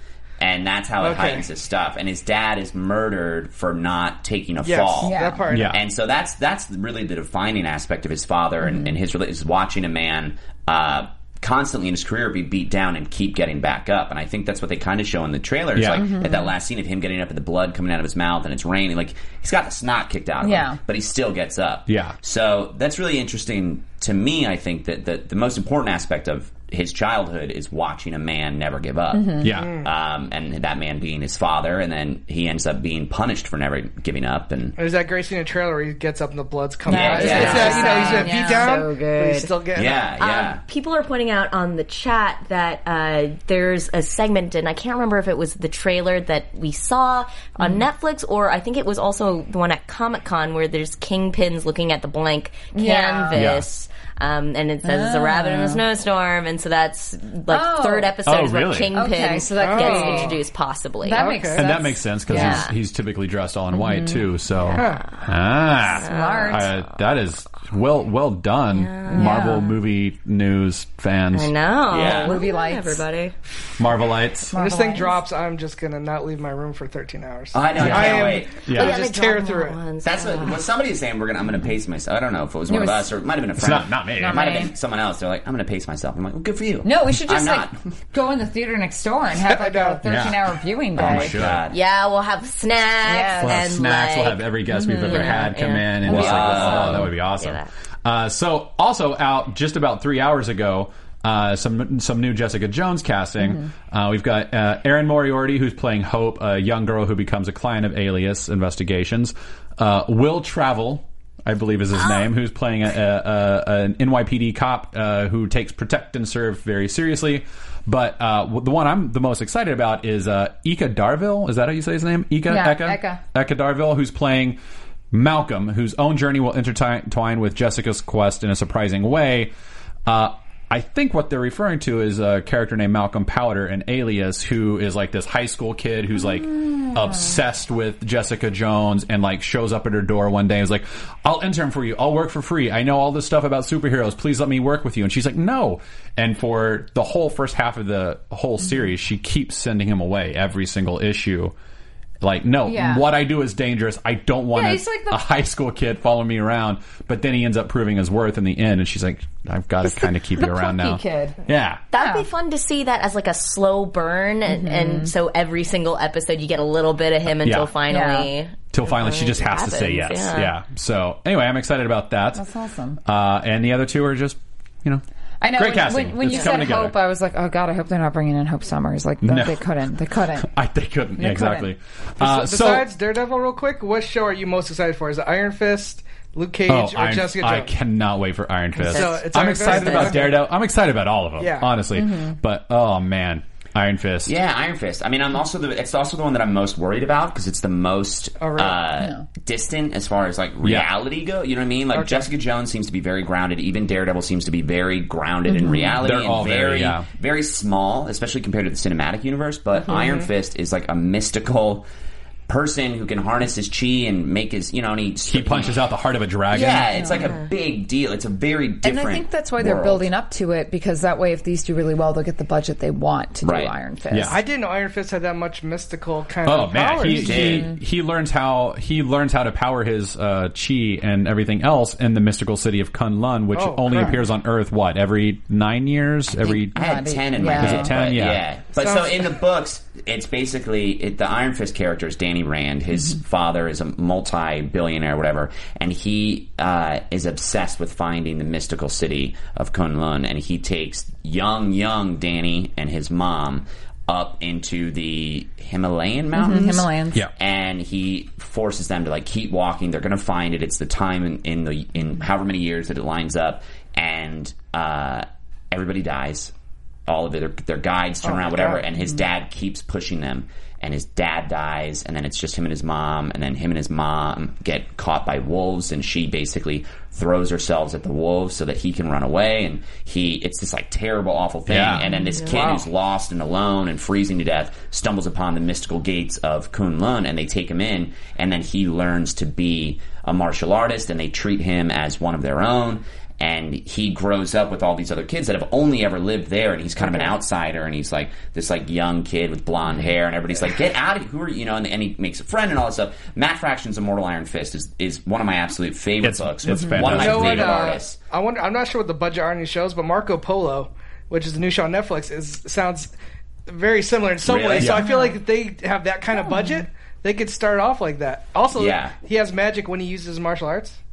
And that's how it Okay. heightens his stuff. And his dad is murdered for not taking a Yes, fall. Yeah. that part. Yeah. And so that's that's really the defining aspect of his father Mm-hmm. and, and his rela- is watching a man uh, constantly in his career be beat down and keep getting back up. And I think that's what they kind of show in the trailer. It's Yeah. Mm-hmm. like at that last scene of him getting up and the blood coming out of his mouth and it's raining. Like he's got the snot kicked out of Yeah. him, but he still gets up. Yeah. So that's really interesting to me. I think that, that the most important aspect of his childhood is watching a man never give up. Mhm. Yeah. Mm. Um, and that man being his father, and then he ends up being punished for never giving up. And There's that great scene in the trailer where he gets up and the blood's coming Yeah, out. It's, yeah. it's that, you know, he's been Yeah. beat down, So but good. he's still getting yeah, up. Um, yeah. Um, people are pointing out on the chat that uh, there's a segment, and I can't remember if it was the trailer that we saw on Mm. Netflix, or I think it was also the one at Comic Con where there's kingpins looking at the blank Yeah. canvas. Um, and it says it's a rabbit in Oh. a snowstorm, and so that's like Oh. third episode Oh, is really? where Kingpin Okay, so that gets could be- introduced, possibly. That makes Okay. and that makes sense because Yeah. he's, he's typically dressed all in white Mhm. Mm-hmm. too. So Yeah. ah, Smart. Uh, that is well well done, Marvel movie news fans. I know. Yeah. Movie lights. Everybody. Marvelites. When this thing drops, I'm just gonna not leave my room for 13 hours. Oh, I know. I I can't am. wait. I Oh, will just tear through it. That's what, what somebody is saying. We're gonna. I'm gonna pace myself. I don't know if it was It one of was- us or it might have been a It's friend. not- not me. Not it might me. have been someone else. They're like, I'm gonna pace myself. I'm like, well, good for you. No, we should just I'm like go in the theater next door and have like a 13 hour viewing Oh my day. God. Yeah, we'll have snacks We'll have and snacks. like we'll have every guest we've Mhm. ever Yeah, had come yeah. in, and That'd just be like, awesome. oh, that would be awesome. Uh, so, also out just about three hours ago. Uh, some some new Jessica Jones casting. Mm-hmm. Uh, we've got uh, Erin Moriarty, who's playing Hope, a young girl who becomes a client of Alias Investigations. Uh, Will Travel, I believe is his Ah. name, who's playing a, a, a, an NYPD cop uh, who takes protect and serve very seriously. But uh, w- the one I'm the most excited about is uh, Ika Darville. Is that how you say his name? Ika Yeah, Eka? Eka. Eka Darville, who's playing Malcolm, whose own journey will intertwine with Jessica's quest in a surprising way. Uh, I think what they're referring to is a character named Malcolm Powder, an alias, who is like this high school kid who's like obsessed with Jessica Jones and like shows up at her door one day and is like, I'll intern for you. I'll work for free. I know all this stuff about superheroes. Please let me work with you. And she's like, no. And for the whole first half of the whole series, she keeps sending him away every single issue. Like, no, Yeah. what I do is dangerous. I don't want Yeah, a- he's like the- a high school kid following me around. But then he ends up proving his worth in the end, and she's like, I've got to kind of keep you around now. Yeah. Mm-hmm. That would be fun to see that as like a slow burn, and, and so every single episode you get a little bit of him until Yeah. finally. Till finally she just has to say yes. Happens, Yeah. yeah. So anyway, I'm excited about that. That's awesome. Uh, and the other two are just, you know, I know. great when, casting. When, when It's you said coming together. Hope, I was like, oh god, I hope they're not bringing in Hope Summers. Like No. they couldn't. They couldn't. I, they couldn't. Yeah, They exactly. couldn't. Uh, so. Besides Daredevil, real quick, what show are you most excited for? Is it Iron Fist, Luke Cage, Oh, or Iron- Jessica I Jones? cannot wait for Iron Fist. So it's I'm Iron excited Fist. about Daredevil. I'm excited about all of them, Yeah. honestly. Mhm. But oh man, Iron Fist. Yeah, Iron Fist. I mean, I'm also the. It's also the one that I'm most worried about because it's the most Oh, uh, distant as far as like Yeah. reality go. You know what I mean? Like Jessica Jones seems to be very grounded. Even Daredevil seems to be very grounded in Mm-hmm. Mhm. reality. They're and all very, very, yeah. very small, especially compared to the cinematic universe. But Mm-hmm. Mhm. Iron Fist is like a mystical. Person who can harness his chi and make his, you know, and he he punches out the heart of a dragon. Yeah, it's like a big deal. It's a very And different. I think that's why they're world. building up to it because that way, if these do really well, they'll get the budget they want to do Iron Fist. I didn't know Iron Fist had that much mystical kind Oh of man, powers. he, he he learns how he learns how to power his uh, chi and everything else in the mystical city of Kunlun, which Oh, only crap. appears on Earth what every nine years, every I had ten in my Is head. it ten? but yeah. But so Sounds- in the books, it's basically it, the Iron Fist character is Danny Rand. His Mm-hmm. father is a multi-billionaire, whatever, and he uh, is obsessed with finding the mystical city of Kunlun. And he takes young, young Danny and his mom up into the Himalayan mountains. Himalayans. Mm-hmm. Yeah. And he forces them to like keep walking. They're going to find it. It's the time in, in the in however many years that it lines up, and uh, everybody dies. All of it. Their, their guides turn Oh, around, my whatever. God. And his dad keeps pushing them, and his dad dies, and then it's just him and his mom, and then him and his mom get caught by wolves, and she basically throws herself at the wolves so that he can run away, and he. It's this like terrible, awful thing, Yeah. and then this Yeah. kid Wow. who's lost and alone and freezing to death, stumbles upon the mystical gates of Kunlun and they take him in and then he learns to be a martial artist and they treat him as one of their own and he grows up with all these other kids that have only ever lived there and he's kind of an outsider and he's like this like young kid with blonde hair and everybody's like get out of here who are you?" you know and, and he makes a friend and all that stuff Matt Fraction's Immortal Iron Fist is, is one of my absolute favorite books it's one of my You know favorite what, uh, artists I wonder. I'm not sure what the budget are on these shows, but Marco Polo, which is the new show on Netflix, is sounds very similar in some Really? ways. So Yeah. Oh. I feel like if they have that kind of budget, they could start off like that. Also, Yeah. he has magic when he uses martial arts.